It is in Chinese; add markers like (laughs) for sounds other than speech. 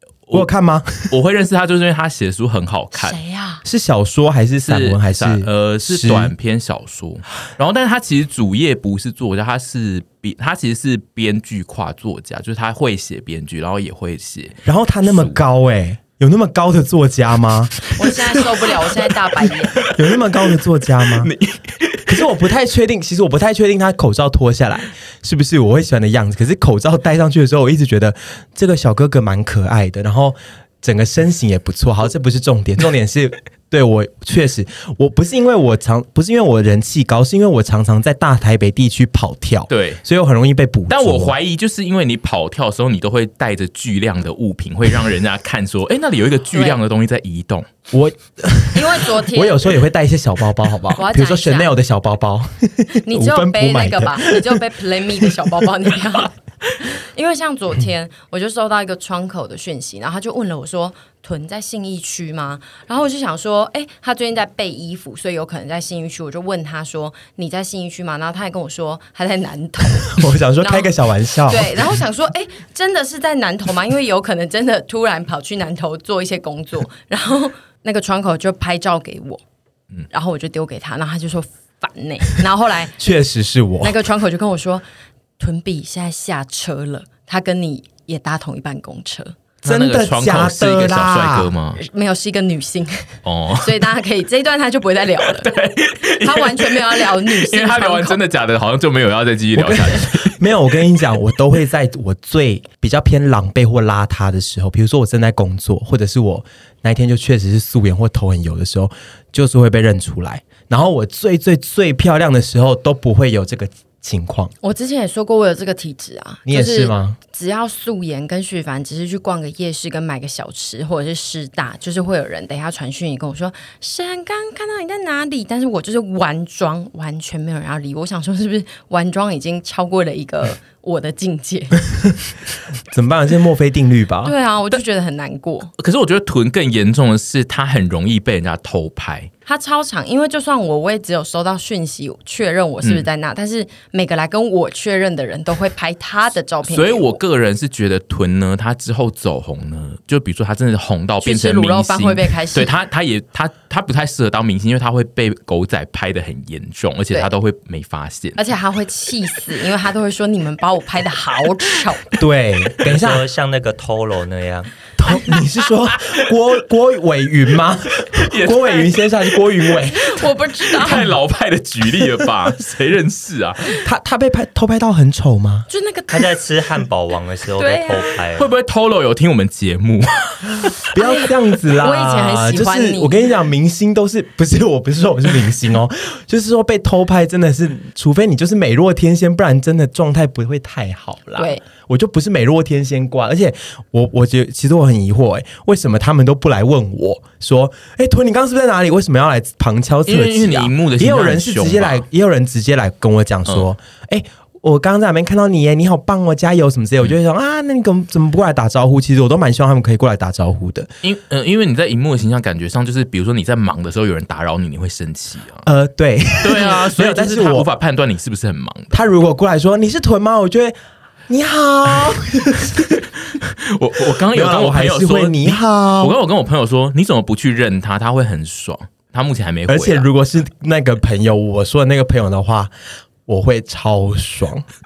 我有看吗？我会认识他，就是因为他写的书很好看。谁啊呀、是小说还是 (laughs) 散文还是散呃是诗短篇小说，然后但是他其实主业不是作家，他是编他其实是编剧跨作家，就是他会写编剧，然后也会写。然后他那么高哎、有那么高的作家吗？我现在受不了，我现在大白眼。有那么高的作家 (laughs) 吗？可是我不太确定，其实我不太确定他口罩脱下来是不是我会喜欢的样子。可是口罩戴上去的时候，我一直觉得这个小哥哥蛮可爱的，然后整个身形也不错。好，这不是 (laughs) 重点，重点是对我确实，我不是因为我常不是因为我人气高，是因为我常常在大台北地区跑跳，对所以我很容易被捕捉。但我怀疑，就是因为你跑跳的时候，你都会带着巨量的物品，会让人家看说，哎、那里有一个巨量的东西在移动。我因为昨天我有时候也会带一些小包包，好不我要好？比如说讲一下 Chanel 的小包包， (laughs) 你五只有分不背那买个的吧，你只有背 Play Me 的小包包那样。 (laughs) 因为像昨天我就收到一个窗口的讯息，然后他就问了我说：“屯在信义区吗？”然后我就想说：“哎、他最近在备衣服，所以有可能在信义区。”我就问他说：“你在信义区吗？”然后他还跟我说他在南投。我想说然后开个小玩笑，对，然后想说：“哎、真的是在南投吗？因为有可能真的突然跑去南投做一些工作。”然后那个窗口就拍照给我，嗯然后我就丢给他，然后他就说。烦呢、然后后来确实是我那。个窗口就跟我说，屯比现在下车了，他跟你也搭同一班公车，真那那的个窗口是一个小假的啦帅哥吗？没有是一个女性， (laughs) 哦，所以大家可以这一段他就不会再聊了，他完全没有要聊女性，因为他聊完真的。的假的，好像就没有要再继续聊下去。没有，我跟你讲，我都会在我最比较偏狼狈或邋遢的时候，比如说我正在工作，或者是我那一天就确实是素颜或头很油的时候，就是会被认出来。然后我最最最漂亮的时候都不会有这个情况。我之前也说过我有这个体质啊，你也是吗？只要素颜跟旭凡只是去逛个夜市跟买个小吃或者是师大，就是会有人等一下传讯你跟我说沈刚看到你在哪里，但是我就是完妆，完全没有人要理我。我想说是不是完妆已经超过了一个我的境界？怎么办？这是墨菲定律吧？对啊，我就觉得很难过。可是我觉得臀更严重的是，他很容易被人家偷拍。他超长，因为就算我，我也只有收到讯息确认我是不是在嗯那，但是每个来跟我确认的人都会拍他的照片给，所以我个人是觉得臀呢，他之后走红呢，就比如说他真的红到去变吃成卤肉明饭星，会被开始对他，他也他他不太适合当明星，因为他会被狗仔拍的很严重，而且对他都会没发现。而且他会气死，因为他都会说你们把我拍的好 (laughs) 丑。对，等一下，说像那个 Tolo 那样，头你是说郭郭伟云吗？郭伟云先生还是郭云伟？我不知道，太老派的举例了吧？谁认识啊？他他被拍偷拍到很丑吗？就那个他在吃汉堡王的时候对被啊偷拍，会不会 Tolo 有听我们节目？不要这样子啦！哎我以前很喜欢你就是我跟你讲，明星都是不是？我不是说我是明星哦， (laughs) 就是说被偷拍真的是，除非你就是美若天仙，不然真的状态不会太好啦。对，我就不是美若天仙挂，而且我我觉得其实我很疑惑、诶，哎为什么他们都不来问我说，哎、屯你刚刚是不是在哪里？为什么要来旁敲侧击、因啊？为因为你荧幕的也形象有人是直接来很凶吧，也有人直接来跟我讲说，哎、我刚刚在那边看到你耶，你好棒哦，加油什么嗯之类的，我就会说啊，那你怎么怎么不过来打招呼？其实我都蛮希望他们可以过来打招呼的。因呃，因为你在荧幕的形象感觉上，就是比如说你在忙的时候有人打扰你，你会生气啊。呃，对 (laughs) 对啊，所没有以但但是是他我无法判断你是不是很忙。他如果过来说你是臀吗，我就会你好，我我刚刚 (laughs) 有跟没啊我我朋还友是说会你 (laughs) 好我。刚刚有跟我朋友说，你怎么不去认他？他会很爽。他目前还没回、啊。而且如果是那个朋友，我说的那个朋友的话，我会超 (laughs) 爽，